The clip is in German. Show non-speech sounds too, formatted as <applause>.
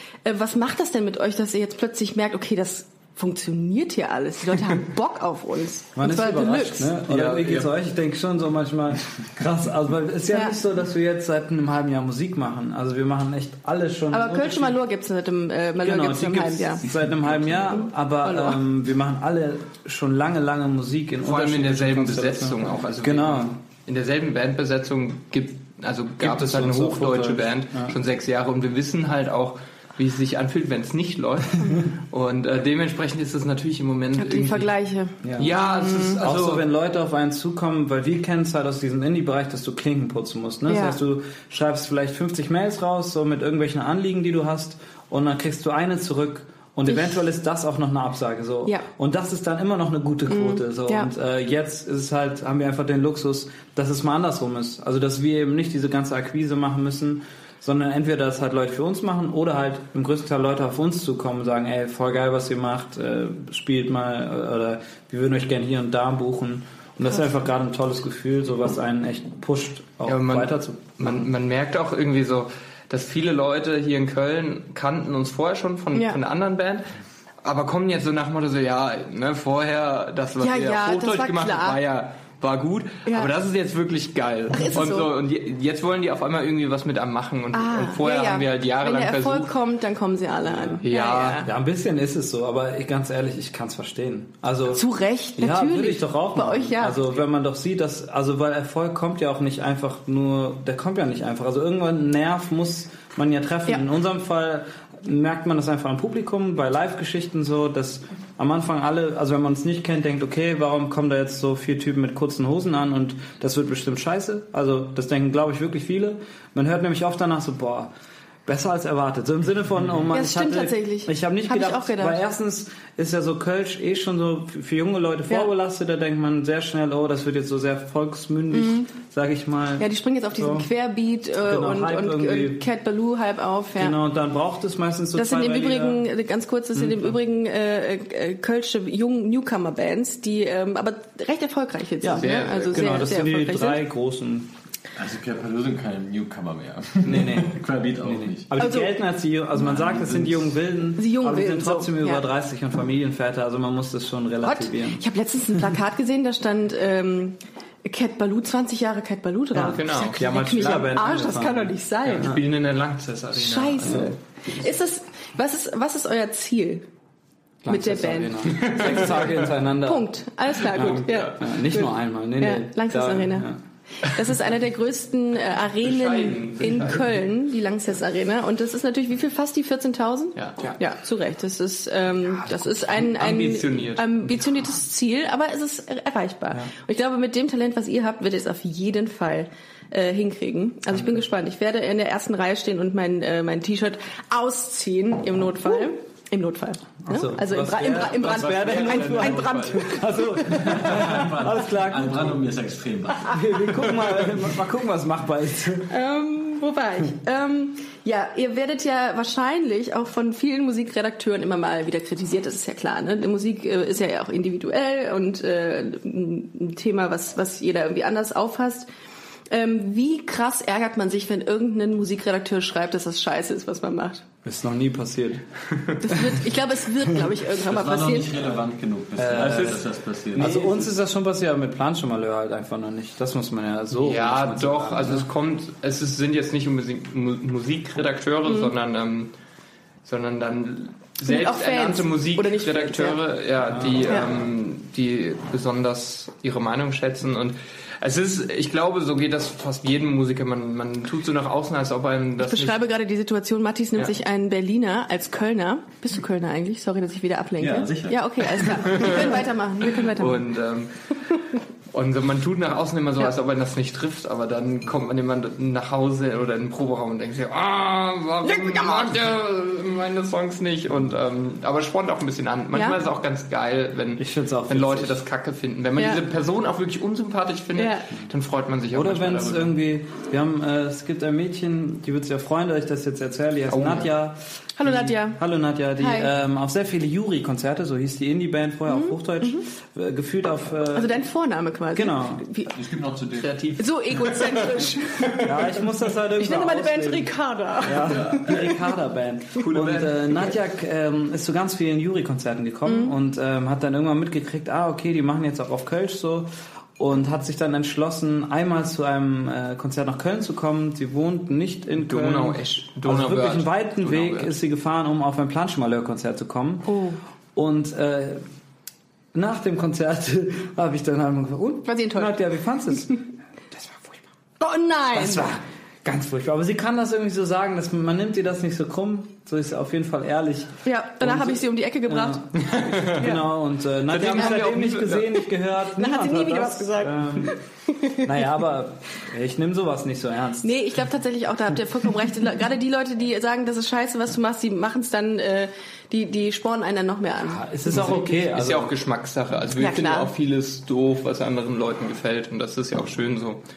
Äh, was macht das denn mit euch, dass ihr jetzt plötzlich merkt, okay, das funktioniert hier alles. Die Leute haben <laughs> Bock auf uns. Man Und ist überrascht, Deluxe. ne? Oder Ja, wie geht's ja. euch? Ich denke schon so manchmal, krass, also weil es ist ja, Ja. nicht so, dass wir jetzt seit einem halben Jahr Musik machen. Also wir machen echt alles schon. Aber Kölsch und Malur gibt's seit dem äh, Malur Genau, gibt's gibt's halben Jahr. seit einem halben Jahr, aber ähm, wir machen alle schon lange, lange Musik in vor allem in derselben Besetzung auch. Also Genau. In derselben Bandbesetzung gibt, also gab Gibt es halt eine hochdeutsche Hochdeutsch, Band ja. schon sechs Jahre und wir wissen halt auch, wie es sich anfühlt, wenn es nicht läuft. und äh, dementsprechend ist es natürlich im Moment Ich die irgendwie- Vergleiche. Ja, es ist auch also so, wenn Leute auf einen zukommen, weil wir kennen es halt aus diesem Indie-Bereich, dass du Klinken putzen musst. Ne? Ja. Das heißt, du schreibst vielleicht 50 Mails raus, so mit irgendwelchen Anliegen, die du hast, und dann kriegst du eine zurück. Und Ich- eventuell ist das auch noch eine Absage so. Ja. Mhm. Und das ist dann immer noch eine gute Quote. So. Ja. Und äh, jetzt ist es halt, haben wir einfach den Luxus, dass es mal andersrum ist. Also dass wir eben nicht diese ganze Akquise machen müssen, sondern entweder dass halt Leute für uns machen oder halt im größten Teil Leute auf uns zukommen und sagen, ey, voll geil, was ihr macht, äh, spielt mal äh, oder wir würden euch gerne hier und da buchen. Und das ist einfach gerade ein tolles Gefühl, so was einen echt pusht, auch Ja, man- weiter zu. man, man merkt auch irgendwie so, dass viele Leute hier in Köln kannten uns vorher schon von, Ja. von einer anderen Band. Aber kommen jetzt so nach dem Motto so, ja, ne, vorher, das, was Ja, ihr ja, das Hochdeutsch gemacht habt, war ja, war gut. Ja. Aber das ist jetzt wirklich geil. Ach, und so? und je- jetzt wollen die auf einmal irgendwie was mit einem machen. Und, Ah, und vorher ja, ja. haben wir halt Wenn jahrelang der Erfolg versucht. kommt, dann kommen sie alle an. Ja. Ja, ein bisschen ist es so, aber ich, ganz ehrlich, ich kann es verstehen. Also Zu Recht, Ja, natürlich. würde ich doch auch Bei machen. euch ja. Also wenn man doch sieht, dass, also weil Erfolg kommt ja auch nicht einfach nur, der kommt ja nicht einfach. Also irgendwann einen Nerv muss man ja treffen. Ja. In unserem Fall merkt man das einfach am Publikum, bei Live-Geschichten so, dass am Anfang alle, also wenn man es nicht kennt, denkt, okay, warum kommen da jetzt so vier Typen mit kurzen Hosen an und das wird bestimmt scheiße. Also das denken, glaube ich, wirklich viele. Man hört nämlich oft danach so, boah, besser als erwartet. So im Sinne von, oh Mann, Ja, das ich stimmt hatte, tatsächlich. Ich habe nicht Hab ich gedacht, auch gedacht. weil erstens ist ja so Kölsch eh schon so für junge Leute Ja. vorbelastet, da denkt man sehr schnell, oh, das wird jetzt so sehr volksmündig, sage ich mal. Mhm. Ja, die springen jetzt auf diesen So. Querbeat äh, Genau, und, und, und Cat Baloo Hype auf. Ja. Genau, und dann braucht es meistens so Das zwei, sind im. Übrigen, äh, ganz kurz, das sind im Übrigen äh, äh, kölsche jungen Newcomer-Bands, die ähm, aber recht erfolgreich jetzt Ja, sind. sehr, ne? Also genau, sehr, das sehr sind die erfolgreich drei sind. großen. Also Kerpalo sind keine Newcomer mehr. Nee, nee. <laughs> Querbeat auch nicht. Aber die Also- gelten als die, also man sagt, das sind die jungen Wilden, Die jungen aber die sind Wilden, so, trotzdem über ja. 30 und Familienväter, also man muss das schon Gott, relativieren. ich habe letztens ein Plakat gesehen, da stand ähm, Cat Baloo, 20 Jahre Cat Baloo drauf. Ja, genau. Ich sag, als mich am Arsch, das kann doch nicht sein. Spielen in der Langzess Arena. Scheiße. Ist das, was ist, was ist euer Ziel? Mit der Band. Sechs Tage hintereinander. Punkt. Alles klar, gut. Ja. Ja, nicht nur einmal. Nee, Ja, nee. Lanxess Da- Arena. Ja. Das ist eine der größten äh, Arenen Bescheiden, in. Köln, die Lanxess Arena. Und das ist natürlich, wie viel? Fast die 14.000? Ja. Ja, zu Recht. Das ist, ähm, das ist ein, ein Ambitioniert. ambitioniertes Ziel, aber es ist er- erreichbar. Und ich glaube, mit dem Talent, was ihr habt, wird ihr es auf jeden Fall äh, hinkriegen. Also ich bin gespannt. Ich werde in der ersten Reihe stehen und mein, äh, mein T-Shirt ausziehen im Notfall. Im Notfall. Ne? so. Also im, Bra im, Bra im wär- Brand. wär ein, ein Brand. Also, <laughs> alles klar. Ein Brand um mir ist extrem. <laughs> Wir, wir gucken mal, <laughs> mal gucken, was machbar ist. Ähm, wo war ich? ähm, ja, ihr werdet ja wahrscheinlich auch von vielen Musikredakteuren immer mal wieder kritisiert, das ist ja klar. Ne? Die Musik äh, ist ja auch individuell und äh, ein Thema, was, was jeder irgendwie anders auffasst. Ähm, wie krass ärgert man sich, wenn irgendein Musikredakteur schreibt, dass das scheiße ist, was man macht? Ist noch nie passiert. Das wird, ich glaube, es wird, glaube ich, irgendwann mal Das war noch passieren. nicht relevant genug, bisher, dass das passiert. Also uns ist das schon passiert, aber mit Planschemalheur halt einfach noch nicht. Das muss man ja so. Ja, doch. sagen, Also ne? es kommt, es ist, sind jetzt nicht unbedingt Mu- Musikredakteure, sondern ähm, sondern dann selbsternannte nicht Fans, Musikredakteure, ja, die Ja. ähm, die besonders ihre Meinung schätzen und es ist, ich glaube, so geht das fast jedem Musiker. Man, man tut so nach außen, als ob einem das Ich beschreibe gerade die Situation, Matthias nimmt Ja. sich einen Berliner als Kölner. Bist du Kölner eigentlich? Sorry, dass ich wieder ablenke. Ja, sicher. Ja, okay, alles klar. Wir können weitermachen. Wir können weitermachen. und ähm, <laughs> und man tut nach außen immer so, Ja. als ob man das nicht trifft, aber dann kommt man jemand nach Hause oder in den Proberaum und denkt sich, ah, warum mag der meine Songs nicht? Und ähm, aber spornt auch ein bisschen an. Manchmal Ja. ist es auch ganz geil, wenn, Ich find's auch wenn Leute das Kacke finden. Wenn man Ja. diese Person auch wirklich unsympathisch findet, Ja. dann freut man sich auch Oder wenn es irgendwie, wir haben, äh, es gibt ein Mädchen, die wird sich ja freuen, dass ich das jetzt erzähle, die heißt Oh. Nadja. Hallo die, Nadja. Hallo Nadja, die ähm, auf sehr viele Jury-Konzerte, so hieß die Indie-Band vorher auf Hochdeutsch, äh, gefühlt auf, äh, Mhm. Also dein Vorname quasi. Genau. Wie, Es gibt noch zu dir. kreativ. so egozentrisch. <laughs> ja, ich muss das halt irgendwie Ich nenne meine Band. Ricarda. Ja, die Ricarda Band. Coole und Band. Äh, Nadja ähm, ist zu ganz vielen Jury-Konzerten gekommen Mhm. und ähm, hat dann irgendwann mitgekriegt, ah okay, die machen jetzt auch auf Kölsch so und hat sich dann entschlossen, einmal zu einem äh, Konzert nach Köln zu kommen. Sie wohnt nicht in Köln. Donau-Esch. also wirklich einen weiten Weg Donauwörth. ist sie gefahren, um auf ein Planschmalheur-Konzert zu kommen. Oh. Und äh, nach dem Konzert <laughs> habe ich dann einmal gefragt, und? War sie enttäuscht? Nadja, wie fandest du es? <laughs> das war furchtbar. Oh nein. Das war ganz furchtbar. Aber sie kann das irgendwie so sagen, dass man, nimmt ihr das nicht so krumm. So ist sie auf jeden Fall ehrlich. ja, danach habe ich sie um die Ecke gebracht. <laughs> Genau, und äh, ich haben wir auch seitdem nicht gesehen, nicht gehört. <laughs> Dann hat sie nie wieder was gesagt. Ähm, naja, aber ich nehme sowas nicht so ernst. Nee, ich glaube tatsächlich auch, da habt ihr vollkommen recht. <laughs> Gerade die Leute, die sagen, das ist scheiße, was du machst, die machen es dann, äh, die, die spornen einen dann noch mehr an. Es ist auch okay. ist Also, ja auch Geschmackssache. Also wir Ja, finden ja auch vieles doof, was anderen Leuten gefällt und das ist ja auch schön so.